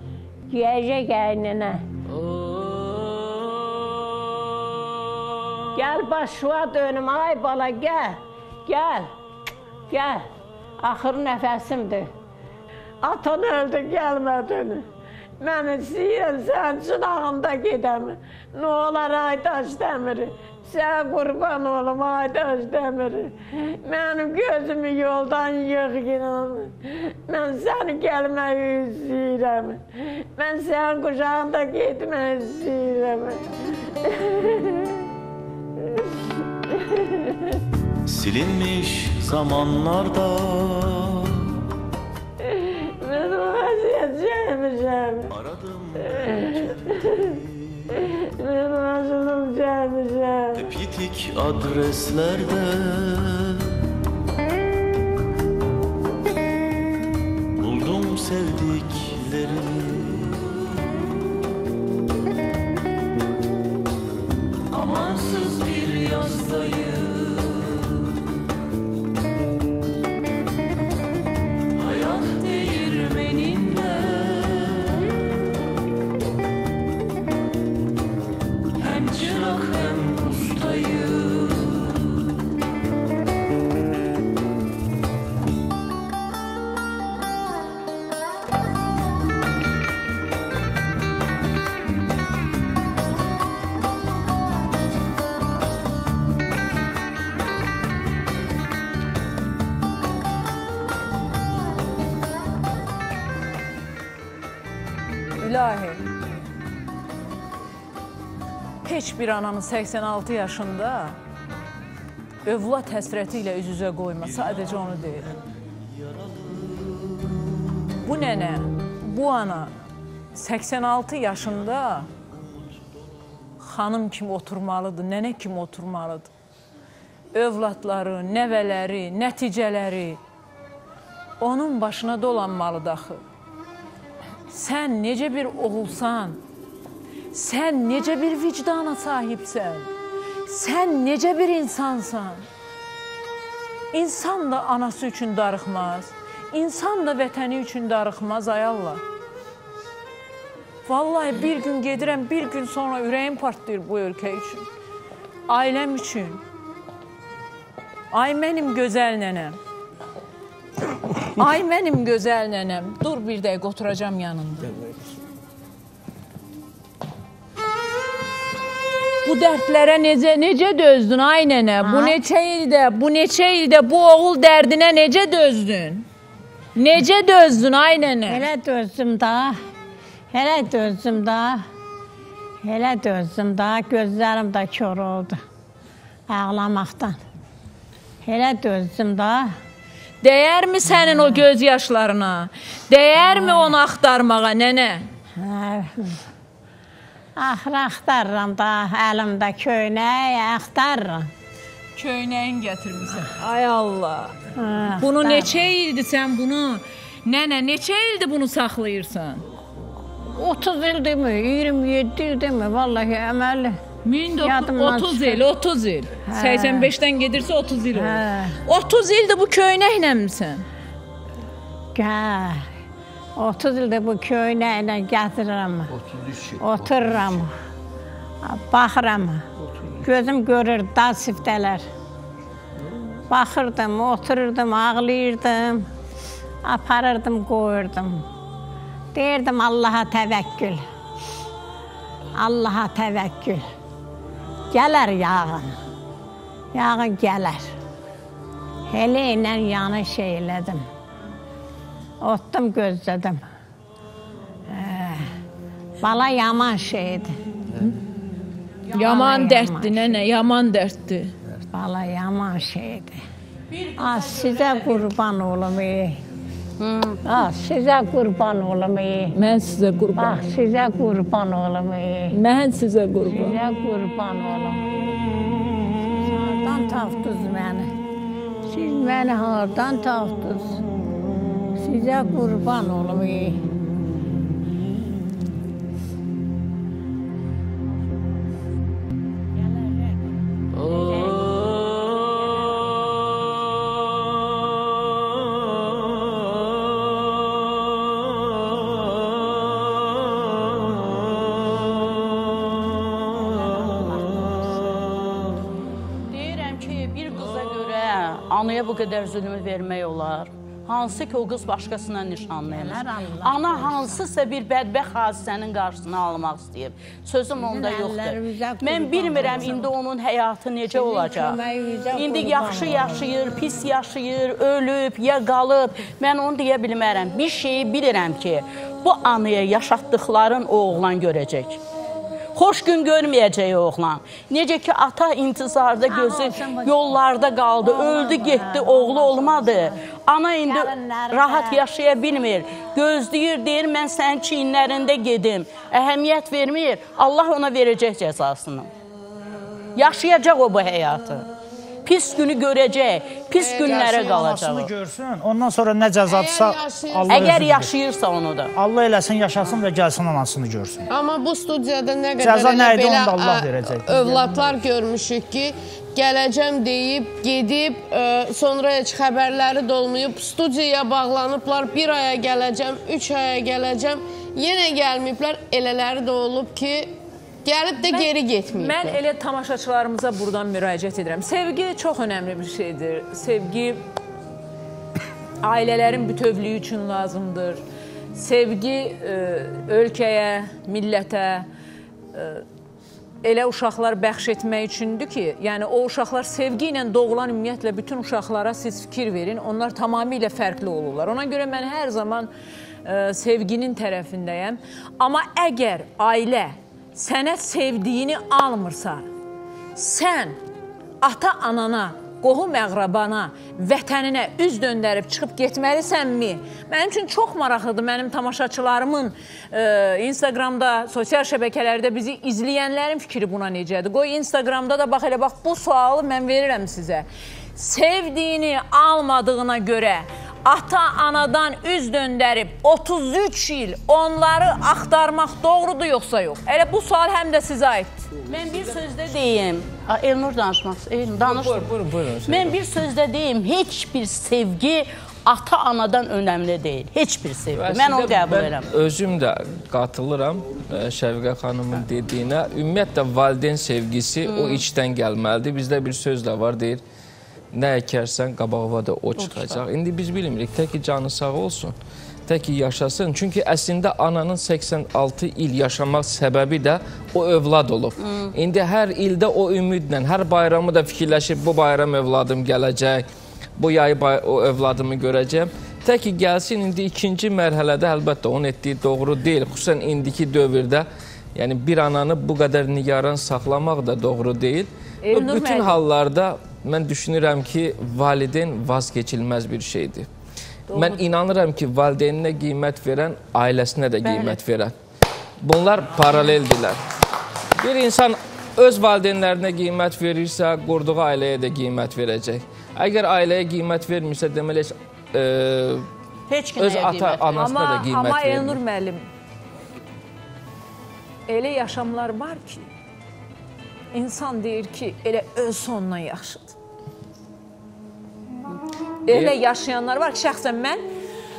Giyəcək əyninə. Gəl başıva dönüm, ay bala, gəl. Gəl, gəl. Axır nəfəsimdir. Atan öldü, gəlmədin. Mən istəyirəm sən çınağında gedəm. Nə olar ay daş dəmiri. Sən qurban olum ay daş dəmiri. Mənim gözümü yoldan yığ inan. Mən səni gəlmək istəyirəm. Mən sənin qucağında getmək istəyirəm. Silinmiş zamanlarda. Ben o vaziyet gelmişim. Ben mazlum gelmişim. Hep yitik adreslerde Buldum sevdiklerimi Amansız bir yazdayım bir ananı 86 yaşında övlad həsrəti ilə üz-üzə qoyma. Sadəcə onu deyirəm. Bu nənə, bu ana 86 yaşında xanım kimi oturmalıdır, nənə kimi oturmalıdır. Övladları, nəvələri, nəticələri onun başına dolanmalıdır axı. Sən necə bir oğulsan, sən necə bir vicdana sahibsən, sən necə bir insansan. İnsan da anası üçün darıxmaz, insan da vətəni üçün darıxmaz, ay Allah. Vallahi bir gün gedirəm, bir gün sonra ürəyim partlayır bu ölkə üçün. Ailəm üçün. Ay mənim gözəl nənəm. Ay mənim gözəl nənəm. Dur bir dəqiqə oturacam yanında. Bu dərdlərə necə necə dözdün ay nənə? Bu neçə ildə, bu neçə ildə bu oğul dərdinə necə dözdün? Necə dözdün ay nənə? Elə dözdüm da. Elə dözdüm da. Elə dözdüm da. Gözlərim də kör oldu. Ağlamaqdan. Elə dözdüm da. Dəyərmi sənin o göz yaşlarına? Dəyərmi onu axtarmağa nənə? Hə. Axır axtarıram da, əlimdə köynək axtarıram. Köynəyin gətirmisən. Ay Allah. Hə, Bunu neçə ildir sən bunu? Nənə, neçə ildir bunu saxlayırsan? 30 ildirmi, 27 ildirmi? Vallahi əməli. 30 il, 30 il. Hə. 85-dən gedirsə 30 il olur. Hə. 30 ildir bu köynəklə misən? Hə. 30 ildir bu köynəklə gətirirəm. 33 il. Otururam. Baxıram. Gözüm görür dağ siftələr. Baxırdım, otururdum, ağlayırdım. Aparırdım, qoyurdum. Deyirdim Allaha təvəkkül. Allaha təvəkkül. Gələr yağın. Yağın gələr. Elə ilə yanı şey elədim. Otdum, gözlədim. Bala yaman şeydir. Yaman dərddir nənə, yaman dərddir. Bala yaman şeydir. Az sizə qurban olum. ey. Az sizə qurban olum. ey. Mən sizə qurban. Bax sizə qurban olum. ey. Mən sizə qurban. Sizə qurban olum. Hardan tapdınız məni? Siz məni hardan tapdınız? Sizə qurban olum. ey. Deyirəm ki, bir qıza görə anaya bu qədər zülmü vermək olar. Hansı ki o qız başqasına nişanlanır. Ana hansısa bir bədbəxt hadisənin qarşısını almaq istəyir. Sözüm onda yoxdur. Mən bilmirəm indi onun həyatı necə olacaq. İndi yaxşı yaşayır, pis yaşayır, ölüb, ya qalıb. Mən onu deyə bilmərəm. Bir şeyi bilirəm ki, bu anaya yaşatdıqların o oğlan görəcək. Xoş gün görməyəcək oğlan. Necə ki ata intizarda gözü yollarda qaldı, öldü, getdi, oğlu olmadı. Ana indi rahat yaşaya bilmir. Gözləyir, deyir mən sənin çiyinlərində gedim. Əhəmiyyət vermir. Allah ona verəcək cəzasını. Yaşayacaq o bu həyatı. Pis günü görəcək, pis günlərə Gəlsin, qalacaq. o. görsün. Ondan sonra nə cəzadırsa Əgər Allah Əgər yaşayırsa onu da. Allah eləsin, yaşasın və gəlsin anasını görsün. Amma bu studiyada nə qədər Cəza nə idi, belə onu da Allah verəcək. övladlar görmüşük ki, gələcəm deyib, gedib, ə, sonra heç xəbərləri də olmayıb, studiyaya bağlanıblar, bir aya gələcəm, üç aya gələcəm, yenə gəlməyiblər, elələri də olub ki, gəlib də geri getməyiblər. Mən elə tamaşaçılarımıza buradan müraciət edirəm. Sevgi çox önəmli bir şeydir. Sevgi ailələrin bütövlüyü üçün lazımdır. Sevgi ə, ölkəyə, millətə ə, elə uşaqlar bəxş etmək üçündür ki, yəni o uşaqlar sevgi ilə doğulan ümumiyyətlə bütün uşaqlara siz fikir verin, onlar tamamilə fərqli olurlar. Ona görə mən hər zaman ə, sevginin tərəfindəyəm. Amma əgər ailə sənə sevdiyini almırsa, sən ata-anana, qohum-əqrabana, vətəninə üz döndərib çıxıb getməlisənmi? Mənim üçün çox maraqlıdır mənim tamaşaçılarımın e, Instagramda, sosial şəbəkələrdə bizi izləyənlərin fikri buna necədir? Qoy Instagramda da bax elə bax bu sualı mən verirəm sizə. Sevdiyini almadığına görə ata-anadan üz döndərib 33 il onları axtarmaq doğrudur yoxsa yox? Elə bu sual həm də sizə aiddir. Mən bir sözdə deyim. Elnur danışmaq. Elnur danış. Buyur, buyurun, buyurun. Mən bir sözdə deyim, heç bir sevgi ata-anadan önəmli deyil. Heç bir sevgi. Mən onu qəbul mən edirəm. Özüm də qatılıram ə, Şəvqə xanımın dediyinə. Ümumiyyətlə valideyn sevgisi o içdən gəlməlidir. Bizdə bir söz də var, deyir, nə əkərsən qabağına da o çıxacaq. İndi biz bilmirik, tək ki canı sağ olsun, tək ki yaşasın. Çünki əslində ananın 86 il yaşamaq səbəbi də o övlad olub. İndi hər ildə o ümidlə, hər bayramı da fikirləşib bu bayram övladım gələcək, bu yayı bay o övladımı görəcəm. Tək ki gəlsin indi ikinci mərhələdə əlbəttə onun etdiyi doğru deyil. Xüsusən indiki dövrdə yəni bir ananı bu qədər nigaran saxlamaq da doğru deyil. Elnur Bütün hallarda mən düşünürəm ki, valideyn vazgeçilməz bir şeydir. Mən inanıram ki, valideyninə qiymət verən ailəsinə də qiymət verən. Bunlar paraleldirlər. Bir insan öz valideynlərinə qiymət verirsə, qurduğu ailəyə də qiymət verəcək. Əgər ailəyə qiymət vermirsə, deməli heç, e, Heç öz ata, anasına amma, da qiymət amma vermir. Elnur müəllim, elə yaşamlar var ki, insan deyir ki, elə öz sonuna yaxşıdır. Elə yaşayanlar var ki, şəxsən mən